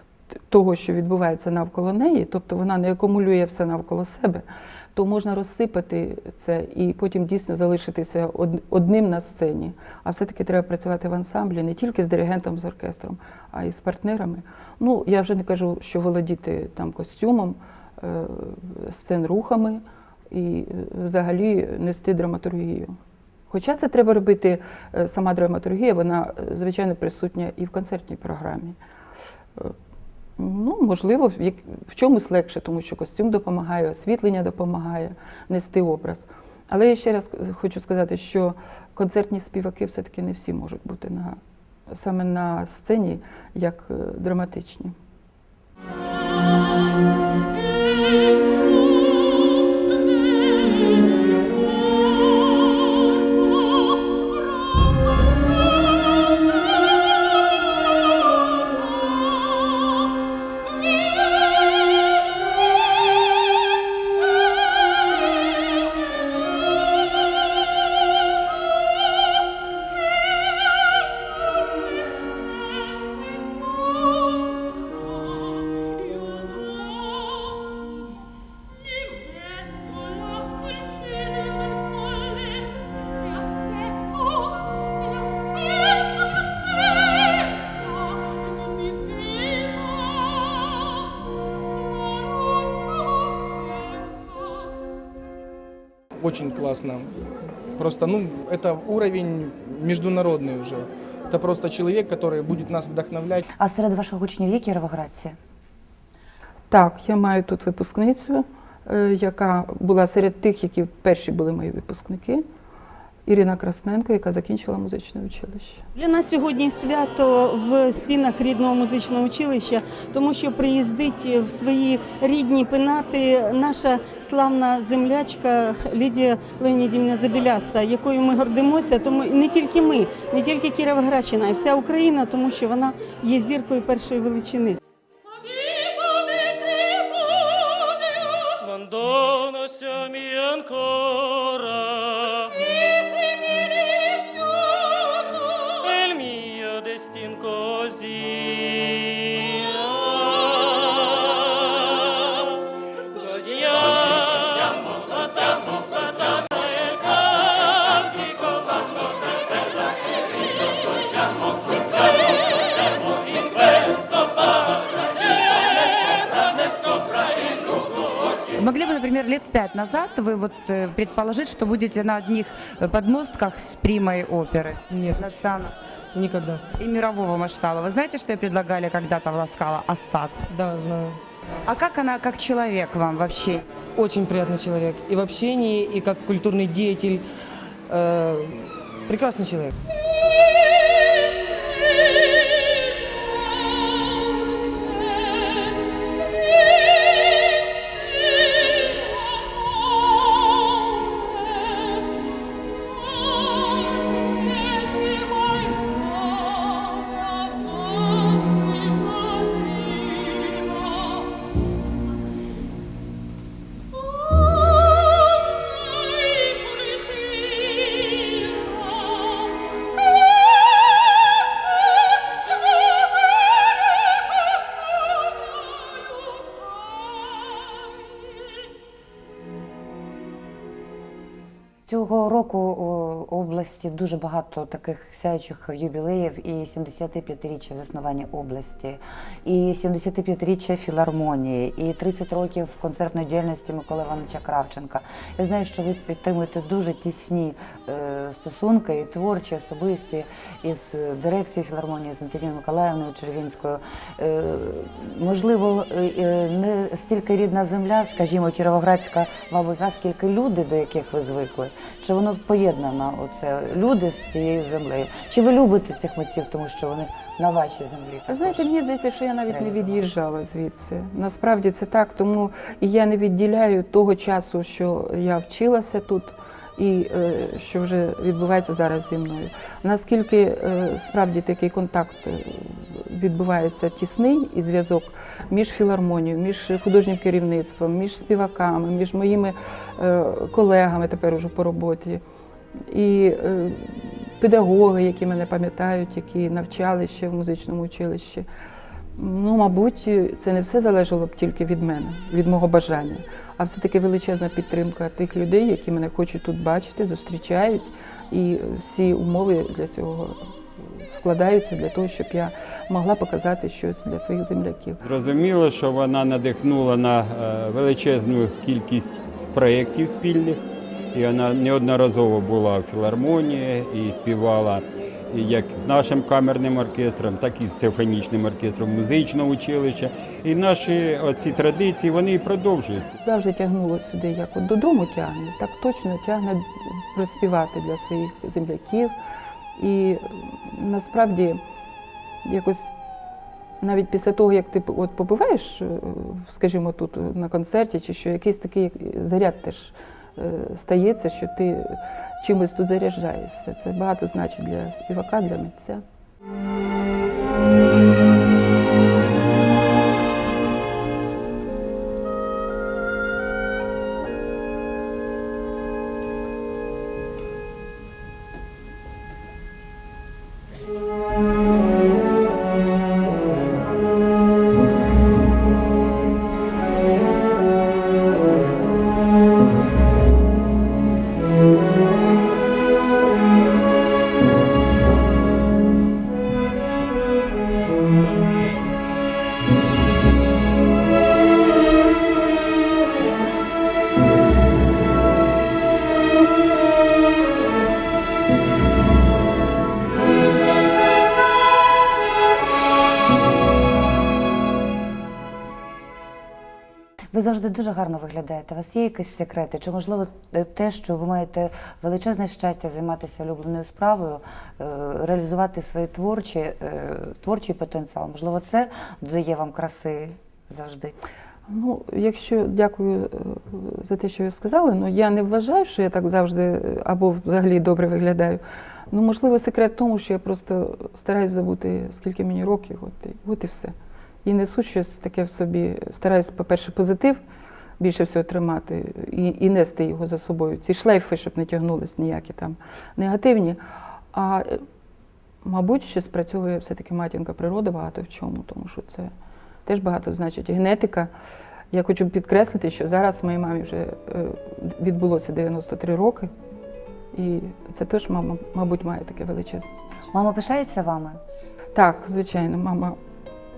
того, що відбувається навколо неї, тобто вона не акумулює все навколо себе, то можна розсипати це і потім дійсно залишитися одним на сцені. А все-таки треба працювати в ансамблі не тільки з диригентом, з оркестром, а й з партнерами. Ну, я вже не кажу, що володіти там костюмом, е, сцен рухами і е, взагалі нести драматургію. Хоча це треба робити, е, сама драматургія, вона, е, звичайно, присутня і в концертній програмі. Е, Ну, можливо, в, чомусь легше, тому що костюм допомагає, освітлення допомагає нести образ. Але я ще раз хочу сказати, що концертні співаки все-таки не всі можуть бути на, саме на сцені як драматичні. очень классно. Просто, ну, это уровень международный уже. Это просто человек, который будет нас вдохновлять. А серед ваших учнів є кіровоградці? Так, я маю тут випускницю, е, яка була серед тих, які перші були мої випускники. Ірина Красненко, яка закінчила музичне училище. Для нас сьогодні свято в стінах рідного музичного училища, тому що приїздить в свої рідні пенати наша славна землячка Лідія Леонідівна Забіляста, якою ми гордимося. Тому не тільки ми, не тільки Кіровоградщина, а й вся Україна, тому що вона є зіркою першої величини. La vita например, лет пять назад вы вот э, предположить, что будете на одних э, подмостках с примой оперы? Нет. Национальной? Никогда. И мирового масштаба. Вы знаете, что я предлагали когда-то в Ласкало? Остат. Да, знаю. А как она, как человек вам вообще? Очень приятный человек. И в общении, и как культурный деятель. Э, прекрасный человек. Області дуже багато таких сяючих юбілеїв і 75-річчя заснування області, і 75-річчя філармонії, і 30 років концертної діяльності Миколи Івановича Кравченка. Я знаю, що ви підтримуєте дуже тісні е, стосунки і творчі, особисті із дирекцією філармонії з Антонією Миколаївною Червінською. Е, можливо, е, не стільки рідна земля, скажімо, Кіровоградська, мабуть, вас скільки люди, до яких ви звикли. Чи воно поєднано, оце люди з цією землею? Чи ви любите цих митців, тому що вони на вашій землі? Також? знаєте, мені здається, що я навіть не від'їжджала звідси. Насправді це так, тому і я не відділяю того часу, що я вчилася тут. І е, що вже відбувається зараз зі мною. Наскільки е, справді такий контакт е, відбувається тісний і зв'язок між філармонією, між художнім керівництвом, між співаками, між моїми колегами тепер уже по роботі, і е, педагоги, які мене пам'ятають, які навчали ще в музичному училищі. Ну, мабуть, це не все залежало б тільки від мене, від мого бажання, а все-таки величезна підтримка тих людей, які мене хочуть тут бачити, зустрічають, і всі умови для цього складаються для того, щоб я могла показати щось для своїх земляків. Зрозуміло, що вона надихнула на е, величезну кількість проєктів спільних. І вона неодноразово була в філармонії і співала як з нашим камерним оркестром, так і з симфонічним оркестром музичного училища. І наші оці традиції вони і продовжуються. Завжди тягнуло сюди, як от додому тягне, так точно тягне проспівати для своїх земляків. І насправді якось навіть після того, як ти от побуваєш, е, скажімо, тут на концерті, чи що якийсь такий заряд теж стається, що ти чимось тут заряджаєшся. Це багато значить для співака, для митця. Завжди дуже гарно виглядаєте. У вас є якісь секрети? Чи можливо те, що ви маєте величезне щастя займатися улюбленою справою, е, реалізувати свої творчі, е, творчий потенціал? Можливо, це додає вам краси завжди? Ну, якщо дякую е, за те, що ви сказали, ну я не вважаю, що я так завжди або взагалі добре виглядаю. Ну, можливо, секрет в тому, що я просто стараюсь забути, скільки мені років, от, і- от і все. І несу щось таке в собі. Стараюсь, по-перше, позитив більше всього тримати і, і нести його за собою. Ці шлейфи, щоб не тягнулись ніякі там негативні. А мабуть, що спрацьовує все-таки матінка природа багато в чому, тому що це теж багато значить. Генетика. Я хочу підкреслити, що зараз моїй мамі вже е, відбулося 93 роки, і це теж, мама, мабуть, має таке величезне. Мама пишається вами? Так, звичайно, мама